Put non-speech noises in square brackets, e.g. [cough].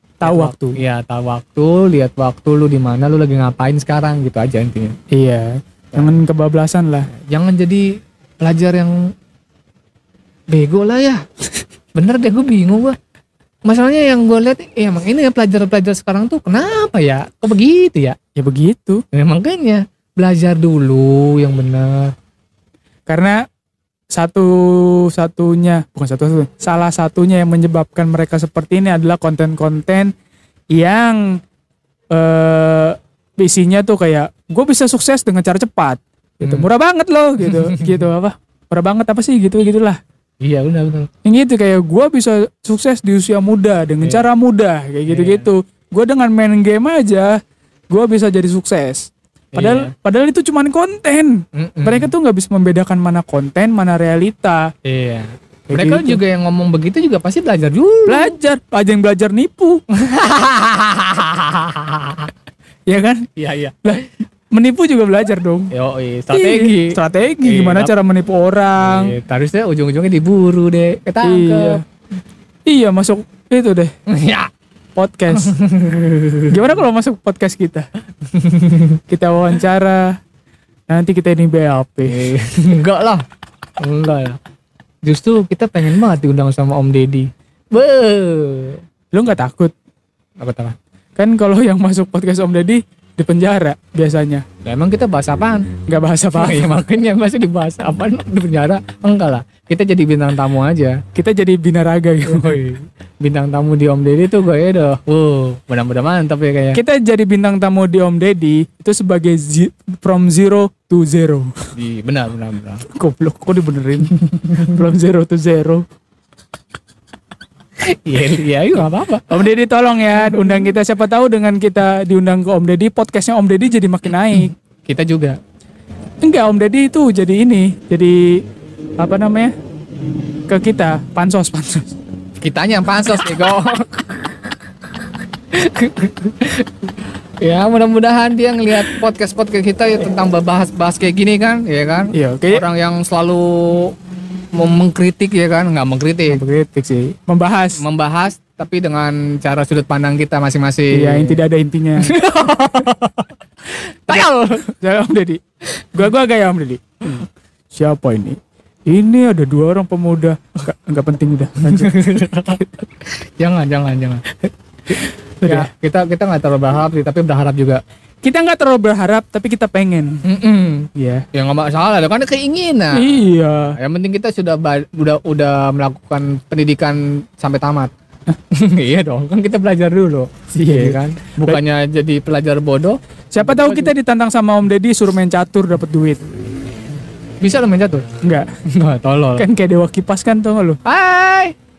tahu Lihat waktu. Iya, tahu waktu, lihat waktu lu di mana, lu lagi ngapain sekarang gitu aja intinya. Iya, jangan kebablasan lah. Jangan jadi pelajar yang bego lah [laughs] ya. Bener deh gue bingung gua. Masalahnya yang gue lihat ya emang ini ya pelajar-pelajar sekarang tuh kenapa ya? Kok begitu ya? Ya begitu. Ya, makanya belajar dulu yang bener. Karena satu satunya bukan satu satunya salah satunya yang menyebabkan mereka seperti ini adalah konten-konten yang eh isinya tuh kayak gue bisa sukses dengan cara cepat gitu Hmm. murah banget loh gitu [laughs] gitu apa murah banget apa sih gitu gitulah Iya benar benar. yang gitu kayak gue bisa sukses di usia muda dengan Iya. cara mudah kayak gitu gitu gue dengan main game aja gue bisa jadi sukses padahal Iya. Hmm. padahal itu cuman konten Mm-mm. mereka tuh nggak bisa membedakan mana konten mana realita Iya. Kayak Mereka gitu. juga yang ngomong begitu juga pasti belajar dulu. belajar aja yang belajar nipu [laughs] ya kan [laughs] Iya iya. Lah, menipu juga belajar dong Yo, Iya, strategi. strategi Iya, gimana nap- cara menipu orang Iya, harusnya ujung-ujungnya diburu deh, ketangkep. iya masuk itu deh [laughs] Iya. podcast gimana kalau masuk podcast kita kita wawancara nanti kita ini BLP Eh, [laughs] Enggak lah. Enggak lah. Justru kita pengen banget diundang sama Om Deddy. Be. lu nggak takut Apa tahu? kan kalau yang masuk podcast Om Deddy di penjara biasanya Nah, emang kita bahas apaan? [laughs] nggak bahas Apa [laughs] apa ya makanya masih dibahas apaan di penjara? Enggak lah. Kita jadi bintang tamu aja. kita jadi binaraga Iya. gitu [laughs] bintang tamu di Om Deddy tuh gue doh. Wow, benar-benar mantap ya kayak. kita jadi bintang tamu di Om Deddy itu sebagai zi- from zero to zero [laughs] Benar, benar, benar. goblok kok dibenerin from zero to zero Iya, iya, iya, nggak apa-apa. Om Deddy tolong ya undang kita siapa tahu dengan kita diundang ke Om Deddy podcastnya Om Deddy jadi makin naik Kita juga. enggak Om Deddy itu jadi ini jadi apa namanya ke kita pansos pansos Kitanya yang pansos bego. ya mudah-mudahan dia ngelihat podcast podcast kita ya tentang bahas-bahas kayak gini kan, ya kan? iya oke Orang yang selalu mau mengkritik ya kan, nggak mengkritik, mengkritik sih ya. membahas membahas tapi dengan cara sudut pandang kita masing-masing. iya yang tidak ada intinya [laughs] Tayal. Saya Om Deddy. Gua gua kayak Om Deddy. Siapa ini? Ini ada dua orang pemuda. Nggak, nggak penting [laughs] udah. Lanjut. jangan, jangan, jangan. Udah. Ya, kita kita nggak terlalu berharap sih, tapi berharap juga. Kita nggak terlalu berharap, tapi kita pengen. Mm-mm. Iya. Ya nggak masalah, kan ada keinginan. Iya. Yang penting kita sudah ba- udah udah melakukan pendidikan sampai tamat. [laughs] iya dong, kan kita belajar dulu. Iya. kan? Bukannya jadi pelajar bodoh, Siapa tahu kita ditantang sama Om Deddy suruh main catur dapat duit. bisa lo main jatuh. Enggak. Nggak, tolol. Kan kayak dewa kipas kan tau nggak lu? Hai.